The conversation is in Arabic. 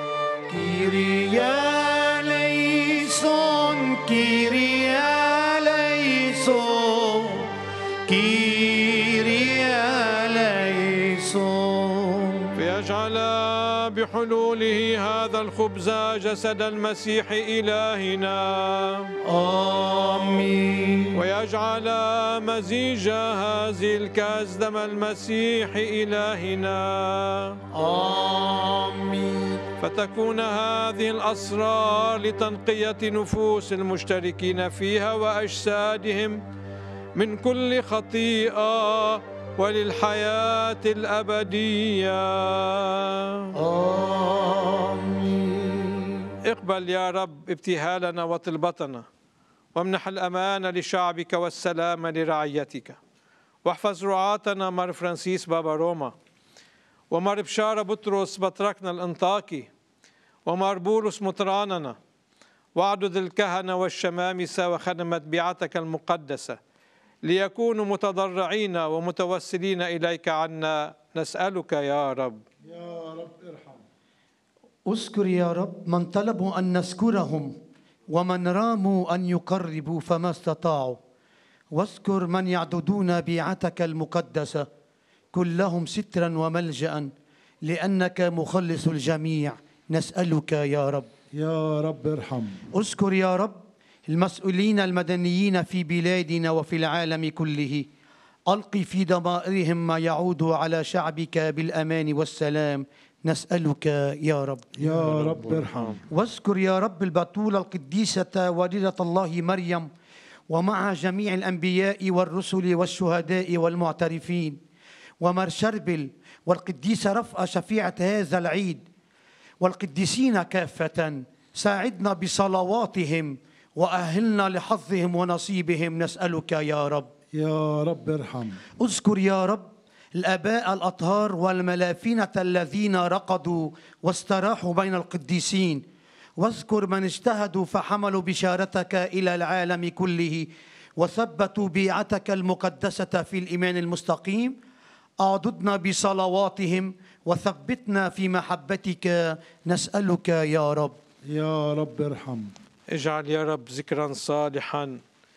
كيريا ليسون كيريا بحلوله هذا الخبز جسد المسيح إلهنا. آمين. ويجعل مزيج هذه الكاس دم المسيح إلهنا. آمين. فتكون هذه الأسرار لتنقية نفوس المشتركين فيها وأجسادهم من كل خطيئة وللحياة الأبدية. آمين. اقبل يا رب ابتهالنا وطلبتنا وامنح الأمان لشعبك والسلام لرعيتك. واحفظ رعاتنا مار فرانسيس بابا روما ومار بشارة بطرس بطركنا الإنطاكي ومار بولس مطراننا. واعدد الكهنة والشمامسة وخدمة بيعتك المقدسة. ليكونوا متضرعين ومتوسلين إليك عنا. نسألك يا رب. يا رب ارحم. أذكر يا رب من طلبوا أن نذكرهم ومن راموا أن يقربوا فما استطاعوا. واذكر من يعددون بيعتك المقدسة كلهم سترا وملجأ لأنك مخلص الجميع. نسألك يا رب. يا رب ارحم. أذكر يا رب المسؤولين المدنيين في بلادنا وفي العالم كله. ألقي في ضمائرهم ما يعود على شعبك بالأمان والسلام. نسألك يا رب. يا رب ارحم. واذكر يا رب البطولة القديسة والدة الله مريم ومع جميع الأنبياء والرسل والشهداء والمعترفين. ومر شربل والقديسة رفقة شفيعة هذا العيد. والقديسين كافة. ساعدنا بصلواتهم وأهلنا لحظهم ونصيبهم نسألك يا رب. يا رب ارحم. اذكر يا رب الآباء الأطهار والملافنة الذين رقدوا واستراحوا بين القديسين. واذكر من اجتهدوا فحملوا بشارتك إلى العالم كله وثبتوا بيعتك المقدسة في الإيمان المستقيم. أعددنا بصلواتهم وثبتنا في محبتك. نسألك يا رب. يا رب ارحم. اجعل يا رب ذكرا صالحا